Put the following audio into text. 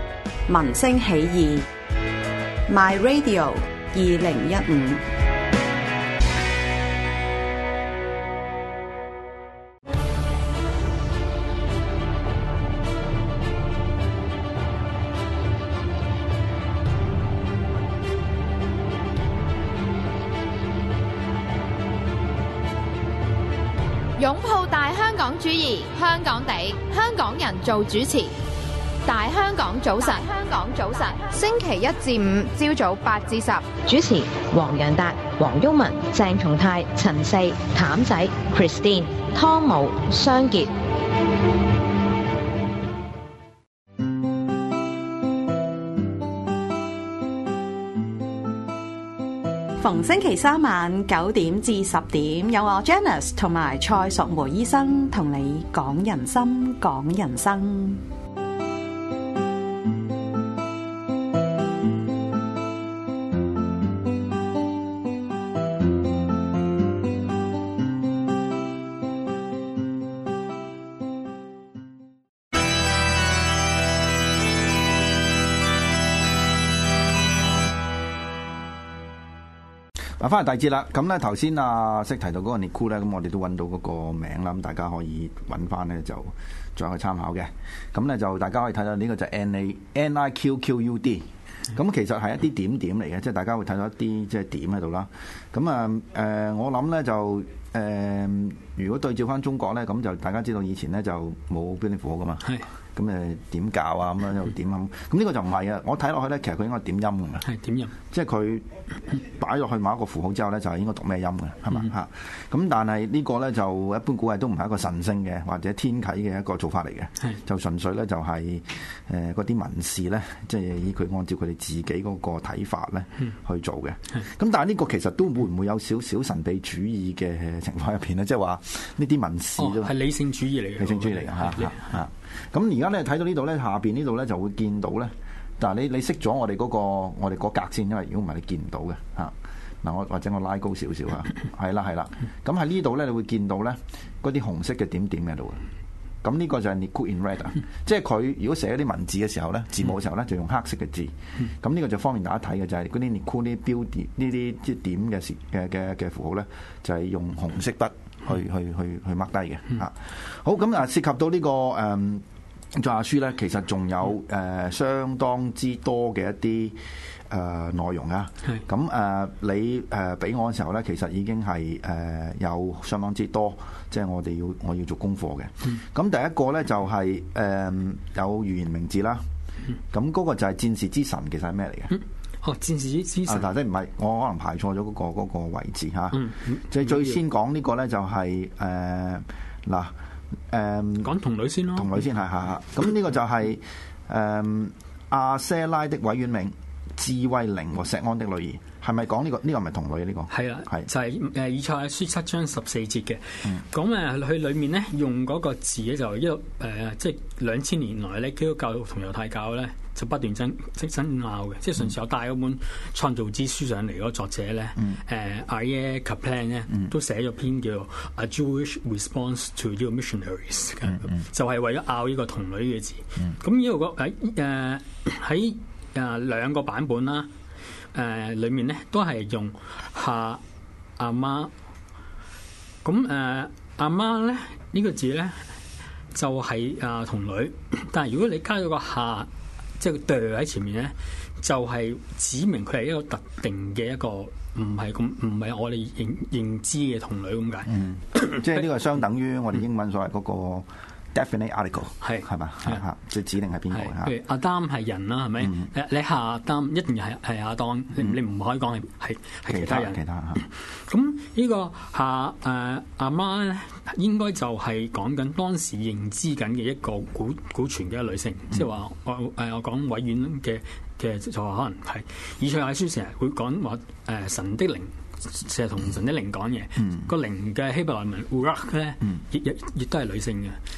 民聲起義 My Radio 二零一五。擁抱大香港主義，香港地，香港人做主持。大香港早晨，香港早晨，星期一至五朝早八至十，主持黃杨達、黃毓文、鄭松泰、陳四、譚仔、Christine、湯姆、雙傑。逢星期三晚九點至十點，有我 Janice 同埋蔡淑梅醫生同你講人心，講人生。嗱，翻嚟第二節啦。咁咧頭先啊，識提到嗰個 Niku 咧，咁我哋都揾到嗰個名啦。咁大家可以揾翻咧，就再去參考嘅。咁咧就大家可以睇到呢個就 N A N I Q Q U D。咁其實係一啲點點嚟嘅，即係大家會睇到一啲即係點喺度啦。咁啊誒，我諗咧就誒、如果對照翻中國咧，咁就大家知道以前咧就冇標點符號噶嘛。係咁誒點教啊？咁樣又點啊？咁呢個就唔係啊！我睇落去咧，其實佢應該點音㗎嘛。係點入？即係佢擺落去某一個符號之後咧，就係應該讀咩音嘅，係嘛嚇？咁、但係呢個咧就一般估計都唔係一個神聖嘅或者天啟嘅一個做法嚟嘅係，就純粹咧就係誒嗰啲文士咧，即係以佢按照佢哋自己嗰個睇法咧去做嘅。咁但係呢個其實都會唔會有少少神秘主義嘅情況入邊咧？即係話呢啲文士哦都，係理性主義嚟嘅，理性主義嚟嘅嚇係嚇嚇。咁而家咧睇到呢度咧，下邊呢度咧就會見到咧，但係你你識咗我哋嗰、個我哋嗰格先，因為如果唔係你見唔到嘅嚇。嗱，我或者我拉高少少 啊，係啦係啦。咁喺呢度咧，你會見到咧嗰啲紅色嘅點點喺度嘅。咁呢個就係 n i c o in red 啊，即係佢如果寫啲文字嘅時候咧，字母嘅時候咧，就用黑色嘅字。咁呢個就方便大家睇嘅就係嗰啲 n i c o 呢啲標點呢啲即係點嘅時嘅嘅嘅符號咧，就係用紅色筆去去去去 mark 低嘅嚇。好，咁啊涉及到呢個誒。作下書咧，其實仲有誒、呃相當之多嘅一啲誒、呃、內容啊係。咁誒、呃你誒俾、我嘅時候咧，其實已經係誒、呃有相當之多，即係我哋要我要做功課嘅。嗯咁、第一個咧就係、呃有預言名字啦。咁嗰個就係戰士之神，其實係咩嚟嘅？哦，戰士之啊神，嗱，即係唔係我可能排錯咗嗰、個嗰、個位置嚇。嗯嗯即係最先講呢個咧就係誒嗱誒。講童女先咯，同類先係下下。咁呢個就係、誒、阿舍拉的委員名、智慧靈和石安的女兒，係咪講呢個？呢、個唔係同類啊？呢、個係啦，係嗯就係誒以賽亞書七章十四節嘅，咁誒佢裏面咧用嗰個字咧就一路誒即係兩千年來咧基督教同猶太教咧就不斷爭即爭拗嘅，即係上次我帶嗰本《創造之書》上嚟嗰個作者咧嗯誒 a r i e Kaplan 咧都寫咗篇叫《A Jewish Response to Your Missionaries》嘅，嗯就係為咗拗呢個同類嘅字，咁呢度個喺誒喺誒兩個版本啦。誒、裏呃面咧都係用下阿媽。咁誒呃阿媽咧呢、呢個字咧就係、啊同女， 但係如果你加咗個下，即係對喺前面咧，就係、指明佢係一個特定嘅一個唔係咁唔係我哋認認知嘅同女咁解。即係呢個相等於我哋英文所謂嗰個 definite article，係係嘛？係嚇嚇，即係指定係邊個係，嚇譬？如阿丹係人啦，係咪？你你下丹一定係係阿當，你你唔可以講係係係其嗯其他他人其。他嚇，咁呢個下誒阿媽咧，應該就係講緊當時認知緊嘅一個古古傳嘅女性，即係話我誒我講委婉嘅嘅就話可能係以賽亞書成日會講話誒神的靈。成日同神的靈講嘢，個靈嘅希伯來文 u r a 咧，亦亦亦都係女性嘅。